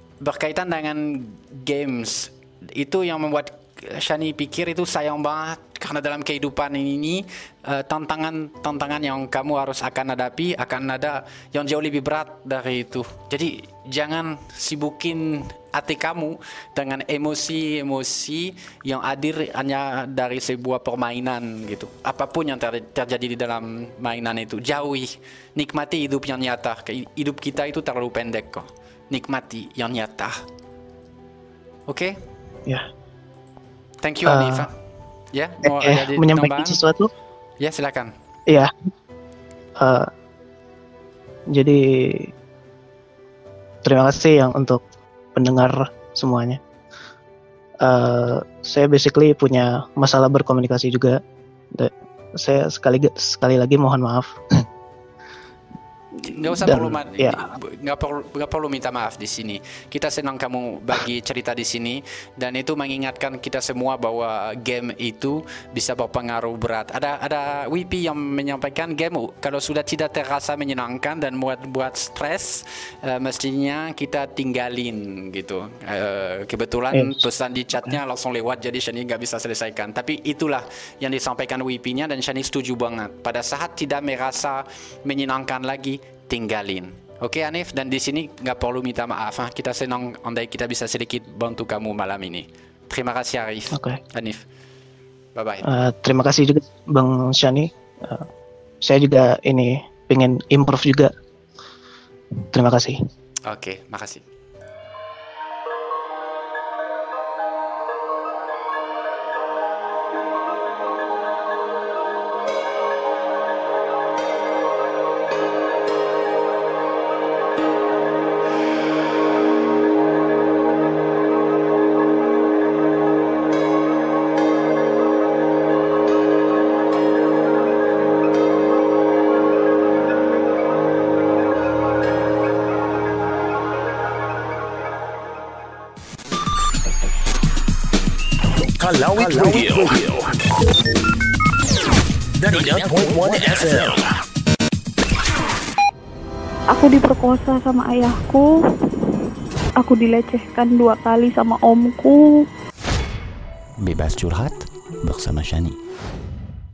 berkaitan dengan games itu yang membuat Shani pikir itu sayang banget karena dalam kehidupan ini eh, tantangan-tantangan yang kamu harus akan hadapi akan ada yang jauh lebih berat dari itu. Jadi jangan sibukin hati kamu dengan emosi-emosi yang hadir hanya dari sebuah permainan gitu. Apa pun yang ter- terjadi di dalam mainan itu jauhi, nikmati hidup yang nyata. Hidup kita itu terlalu pendek kok. Nikmati yang nyata. Oke? ya Thank you Eh, Anifa. Ya, mau eh, ada menyampaikan tambahan? sesuatu Ya, silakan. Iya. Eh, jadi terima kasih yang untuk pendengar semuanya. Eh, saya basically punya masalah berkomunikasi juga. Saya sekali sekali lagi mohon maaf. Nggak usah Dan, perlu ya. nggak perlu nggak perlu minta maaf di sini. Kita senang kamu bagi cerita di sini dan itu mengingatkan kita semua bahwa game itu bisa berpengaruh berat. Ada ada WP yang menyampaikan game kalau sudah tidak terasa menyenangkan dan buat buat stres eh, mestinya kita tinggalin gitu. Eh, kebetulan Yes. pesan di chatnya langsung lewat jadi Shani nggak bisa selesaikan. Tapi itulah yang disampaikan WP-nya dan Shani setuju banget. Pada saat tidak merasa menyenangkan lagi, tinggalin. Oke Anif dan di sini nggak perlu minta maaf. ah. Kita senang andai kita bisa sedikit bantu kamu malam ini. Terima kasih Arif. Oke. Anif. Bye bye. Eh, terima kasih juga Bang Shani. Eh, saya juga ini pengen improve juga. Terima kasih. Oke, makasih. Kalawit Radio. Dari 6.1 FM. Aku diperkosa sama ayahku. Aku dilecehkan dua kali sama omku. Bebas curhat bersama Shani.